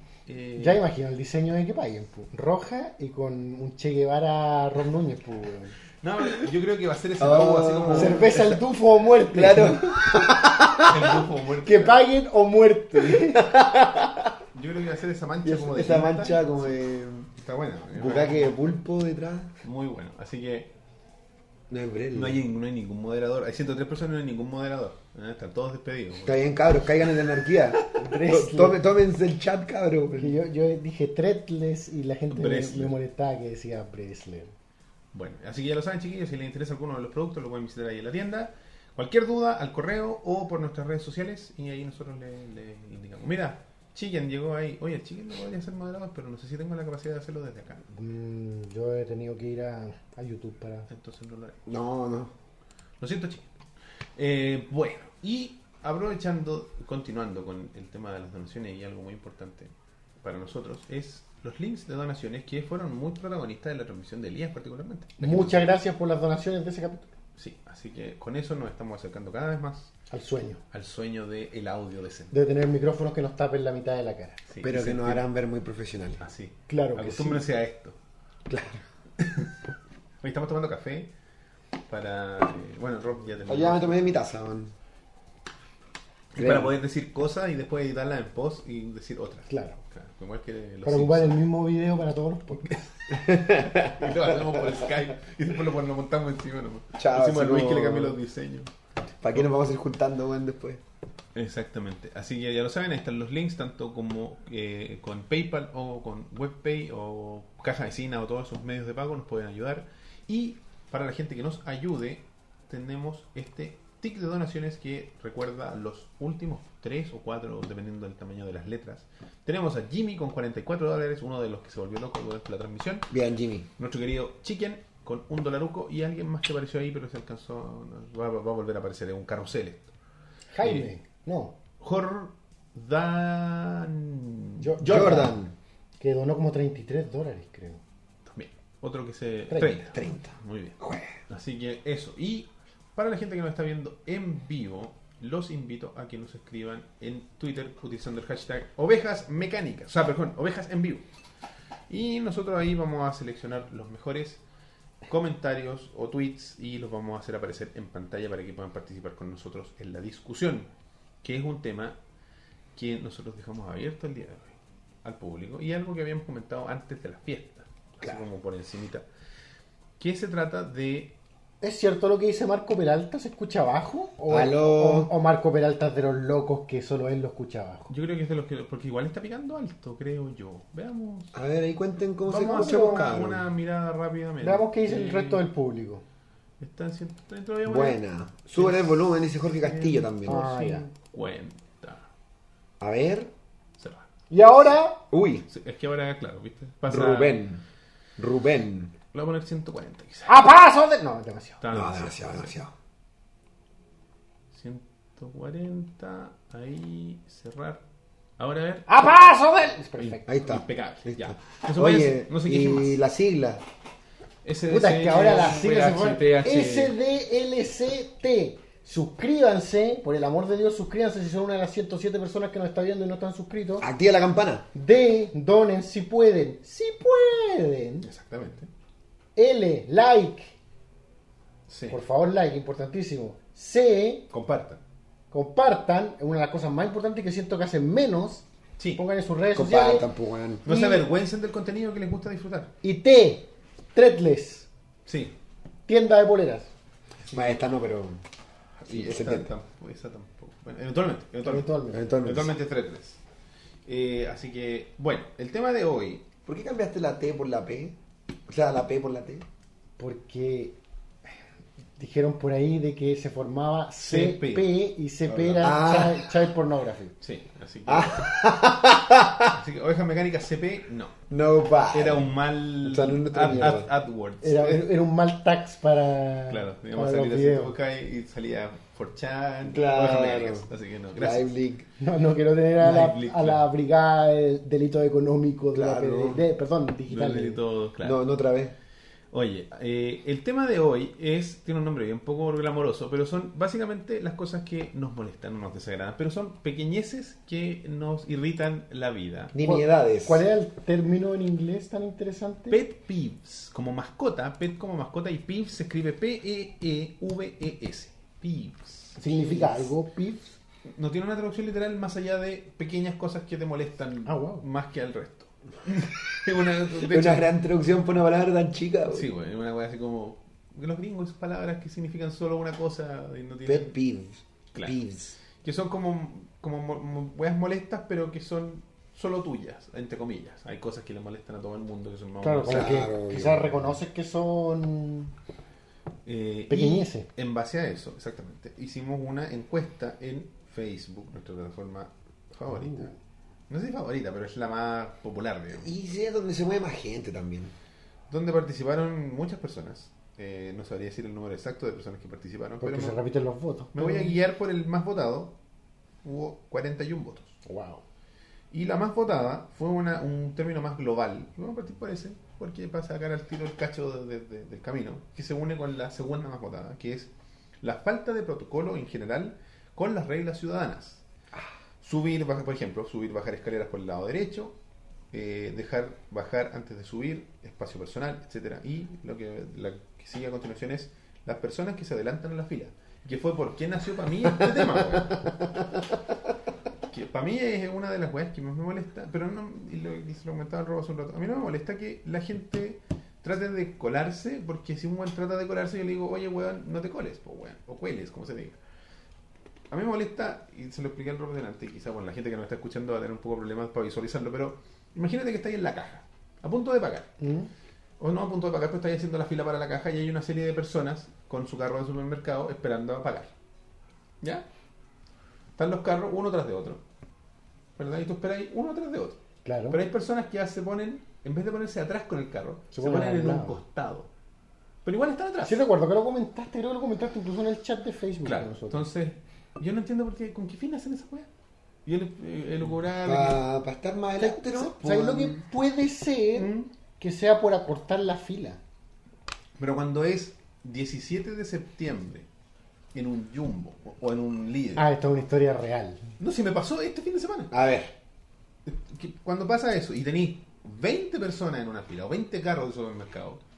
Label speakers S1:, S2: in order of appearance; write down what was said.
S1: eh,
S2: Ya imagino el diseño de que paguen, pu. roja y con un Che Guevara Rob Núñez, pu, weón.
S1: no, yo creo que va a ser ese
S3: Ah,
S2: Oh.
S1: logo así como
S2: Cerveza al tufo o muerte.
S1: el grupo muerto.
S2: Que paguen o muerte.
S1: Yo creo que va a ser esa mancha como de
S3: Esa
S1: tinta.
S3: mancha como de
S1: Está buena. es
S3: bucaque de pulpo detrás.
S1: Muy bueno. Así que
S3: No es breve.
S1: no hay, no hay ningún moderador. Hay 103 personas, no hay ningún moderador. ¿eh? Están todos despedidos.
S3: Está bien, cabros, caigan en la anarquía.
S2: Wrestling.
S3: To- tome- tómense el chat, cabros.
S2: Porque yo, yo dije Threadless y la gente me,
S1: Bresler.
S2: me molestaba que decía Bresler.
S1: Bueno, así que ya lo saben, chiquillos. Si les interesa alguno de los productos, lo pueden visitar ahí en la tienda. Cualquier duda, al correo o por nuestras redes sociales. Y ahí nosotros le, le indicamos. Mira, Chicken llegó ahí. Oye, el Chicken lo podría ser moderador, pero no sé si tengo la capacidad de hacerlo desde acá.
S2: Mm, yo he tenido que ir a, a YouTube para.
S1: Entonces no lo haré.
S3: No, no.
S1: Lo siento, Chicken. Eh, bueno, y aprovechando, continuando con el tema de las donaciones y algo muy importante para nosotros, es los links de donaciones que fueron muy protagonistas de la transmisión de Elías particularmente. La gente-
S2: Muchas gracias por las donaciones de ese capítulo.
S1: Sí, así que con eso nos estamos acercando cada vez más
S2: Al sueño.
S1: al sueño del el audio decente.
S2: De tener micrófonos que nos tapen la mitad de la cara.
S1: Sí,
S3: Pero
S1: y
S3: que nos
S1: sentir-
S3: harán ver muy profesionales.
S1: Así.
S2: Claro que
S1: Acostúmbrense a esto.
S2: Claro.
S1: Hoy estamos tomando café para. eh, bueno, Rob ya terminó.
S3: Allá me tomé mi taza, man.
S1: Y para poder decir cosas y después editarlas en post y decir otras.
S2: Claro.
S1: Claro, igual que los
S2: Para ocupar el
S1: Simpsons.
S2: mismo video para todos los podcasts.
S1: Y lo hacemos por Skype y después lo, pon- lo montamos encima. ¿no?
S3: Chao,
S1: Decimos a
S3: así
S1: Luis que
S3: como-
S1: le cambió los diseños.
S3: ¿Para qué nos vamos a ir juntando, weón, después?
S1: Exactamente. Así que ya lo saben, ahí están los links tanto como eh, con PayPal o con WebPay o Caja Vecina o todos esos medios de pago nos pueden ayudar. Y para la gente que nos ayude, tenemos este tick de donaciones que recuerda los últimos tres o cuatro, dependiendo del tamaño de las letras. Tenemos a Jimmy con 44 dólares, uno de los que se volvió loco durante la transmisión.
S3: Bien, Jimmy.
S1: Nuestro querido Chicken con un dolaruco y alguien más que apareció ahí, pero se alcanzó. no, Va, va a volver a aparecer, es un carrusel esto.
S2: Jaime, no.
S1: Jordan.
S2: Jo-
S3: Jordan.
S2: Que donó como 33 dólares, creo.
S1: También. Otro que se. 30.
S2: Treinta.
S1: 30. Muy bien.
S3: Jue-
S1: Así que eso. Y para la gente que nos está viendo en vivo, los invito a que nos escriban en Twitter utilizando el hashtag ovejas mecánicas. O sea, perdón, ovejas en vivo. Y nosotros ahí vamos a seleccionar los mejores comentarios o tweets y los vamos a hacer aparecer en pantalla para que puedan participar con nosotros en la discusión, que es un tema que nosotros dejamos abierto el día de hoy al público y algo que habíamos comentado antes de las fiestas,
S3: Claro.
S1: así como por encimita, que se trata de
S2: ¿Es cierto lo que dice Marco Peralta? ¿Se escucha abajo? ¿O,
S3: Aló.
S2: o- o Marco Peralta es de los locos que solo él lo escucha abajo?
S1: Yo creo que es de los que. Porque igual está picando alto, creo yo. Veamos.
S3: A ver, ahí cuenten cómo
S1: Vamos
S3: se
S1: a
S3: escucha
S1: hacer
S3: cada
S1: una,
S3: uno.
S1: una mirada rápidamente.
S2: Veamos qué dice el
S1: Eh,
S2: resto del público.
S1: Está en 130 todavía.
S3: Buena. Suben el volumen, dice Jorge Castillo también.
S2: Ah. ya.
S1: 50.
S3: A ver.
S1: Se va.
S2: Y ahora,
S3: Uy,
S1: Sí, Es que ahora, claro, ¿viste?
S3: Rubén. Rubén.
S1: Le voy a poner 140, quizás.
S2: a paso de... No, demasiado.
S1: Está
S3: No,
S1: bien.
S3: demasiado, demasiado.
S1: 140. Ahí. Cerrar. Ahora a ver.
S2: ¡A paso de... Perfecto.
S3: Ahí está.
S1: Impecable,
S3: Ahí está.
S1: ya. No se puede
S3: Oye,
S1: hacer, no se queje
S3: y
S1: más.
S3: la sigla.
S1: SDC,
S2: Puta, es que ahora las siglas se
S1: VH,
S2: fueron.
S1: TH.
S2: SDLCT. Suscríbanse, por el amor de Dios, suscríbanse si son una de las 107 personas que nos está viendo y no están suscritos.
S3: Activa la campana.
S2: D, donen si pueden. Si pueden.
S1: Exactamente.
S2: L, like.
S1: Sí.
S2: Por favor, like, importantísimo. C,
S1: Compartan.
S2: compartan. Es una de las cosas más importantes que siento que hacen menos.
S1: Sí.
S2: Pongan en sus redes
S3: Compartan,
S2: sociales.
S3: pues, weón.
S1: No
S2: Y-
S1: se avergüencen del contenido que les gusta disfrutar.
S2: Y T, Threadless,
S1: Sí.
S2: tienda de poleras.
S3: Bueno, Esta no, pero.
S1: Sí,
S3: se
S1: esa,
S3: entiende.
S1: tampoco, esa tampoco. Bueno, eventualmente. Eventualmente.
S2: Eventualmente.
S3: Eventualmente.
S1: Eventualmente es 3-3. Eh, así que, bueno, el tema de hoy.
S3: ¿Por qué cambiaste la T por la P? O sea, la P por la T.
S2: Porque dijeron por ahí de que se formaba
S1: CP.
S2: CP, y CP era
S3: Ah.
S2: Child- Child Pornography.
S1: Sí, así que. así que Oveja Mecánica CP, no.
S3: No va.
S1: Era un mal.
S3: O sea, no es nuestra
S1: ad-
S3: mierda.
S1: ad- AdWords.
S2: Era, era un mal tax para,
S1: Claro, digamos,
S2: para los
S1: salía así,
S2: videos.
S1: busca y salía 4chan.
S3: Claro.
S1: Oveja Mecánica. Así que no, gracias.
S3: Live League.
S2: No, no quiero tener a la,
S1: Lively,
S2: a la
S1: claro.
S2: brigada de delito económico, de la
S3: Claro.
S2: PDD, perdón,
S1: Los
S2: digital.
S1: delitos, claro.
S3: No, no otra vez.
S1: Oye, eh, el tema de hoy es, tiene un nombre bien poco glamoroso, pero son básicamente las cosas que nos molestan o nos desagradan, pero son pequeñeces que nos irritan la vida.
S3: Nimiedades.
S2: ¿Cuál era el término en inglés tan interesante?
S1: Pet peeves, como mascota, pet como mascota y peeves se escribe P-E-E-V-E-S. Peeves.
S2: ¿Significa algo? ¿Pif?
S1: No tiene una traducción literal más allá de pequeñas cosas que te molestan
S2: Ah, wow.
S1: más que al resto. Es una, de
S3: Es una
S1: hecho-
S3: gran traducción por una palabra tan chica, weón.
S1: Sí, güey, es una wea así como... Los gringos, palabras que significan solo una cosa y no tienen...
S3: Pet peeves.
S1: Claro.
S3: Peeves.
S1: que son como, como mo- mo- weas molestas, pero que son solo tuyas, entre comillas. Hay cosas que le molestan a todo el mundo que son más
S2: Claro,
S1: o menos-
S2: como
S3: Claro,
S2: que
S3: obvio.
S2: quizás reconoces que son...
S1: Eh,
S2: Pequeñeces.
S1: y En base a eso,
S2: Uh.
S1: exactamente, hicimos una encuesta en Facebook, nuestra plataforma favorita, No sé si favorita, pero es la más popular, digamos.
S3: Y sí, es donde se mueve más gente también.
S1: Donde participaron muchas personas. Eh, no sabría decir el número exacto de personas que participaron,
S2: Porque
S1: pero
S2: se
S1: me-
S2: repiten los votos.
S1: me voy a guiar por el más votado. Hubo 41 votos.
S2: Wow.
S1: Y la más votada fue una, un término más global. Vamos a partir por ese, porque para sacar al tiro el cacho de- de- del camino, que se une con la segunda más votada, que es la falta de protocolo en general con las reglas ciudadanas. Subir, bajar, por ejemplo, subir, bajar escaleras por el lado derecho, eh, dejar bajar antes de subir, espacio personal, etcétera. Y lo que, la que sigue a continuación es las personas que se adelantan en la fila. Que fue por qué nació para mí este tema, weón que para mí es una de las weas que más me molesta, pero no, y lo, y se lo comentaba el Rob hace un rato, a mí no me molesta que la gente trate de colarse, porque si un weón trata de colarse, yo le digo, oye weón, no te coles, po, weón, o cueles, como se diga. A mí me molesta, y se lo expliqué al Rob delante, y quizá bueno, la gente que nos está escuchando va a tener un poco de problemas para visualizarlo, pero imagínate que estáis en la caja, a punto de pagar,
S2: ¿Mm?
S1: o no a punto de pagar, pero estáis haciendo la fila para la caja y hay una serie de personas con su carro de supermercado esperando a pagar. ¿Ya? Están los carros uno tras de otro. ¿Verdad? Y tú esperas ahí uno tras de otro.
S2: Claro.
S1: Pero hay personas que ya se ponen, en vez de ponerse atrás con el carro,
S2: Se
S1: se,
S2: ponen
S1: ponen
S2: al
S1: en un
S2: lado.
S1: costado. Pero igual están atrás.
S2: Sí recuerdo que lo comentaste, creo que lo comentaste incluso en el chat de Facebook. de
S1: Claro.
S2: nosotros.
S1: Entonces, yo no entiendo por qué, con qué fin hacen esa weá. Y el, el,
S2: Ah.
S3: Para estar más
S2: Pero,
S3: eléctrico.
S2: ¿Sabes lo que puede ser? Que sea por acortar la fila.
S1: Pero cuando es 17 de septiembre, en un jumbo o- o en un líder.
S2: Ah, esta es una historia real.
S1: No, si me pasó este fin de semana.
S3: A ver.
S1: que cuando pasa eso y tenéis 20 personas en una fila o 20 carros de supermercado,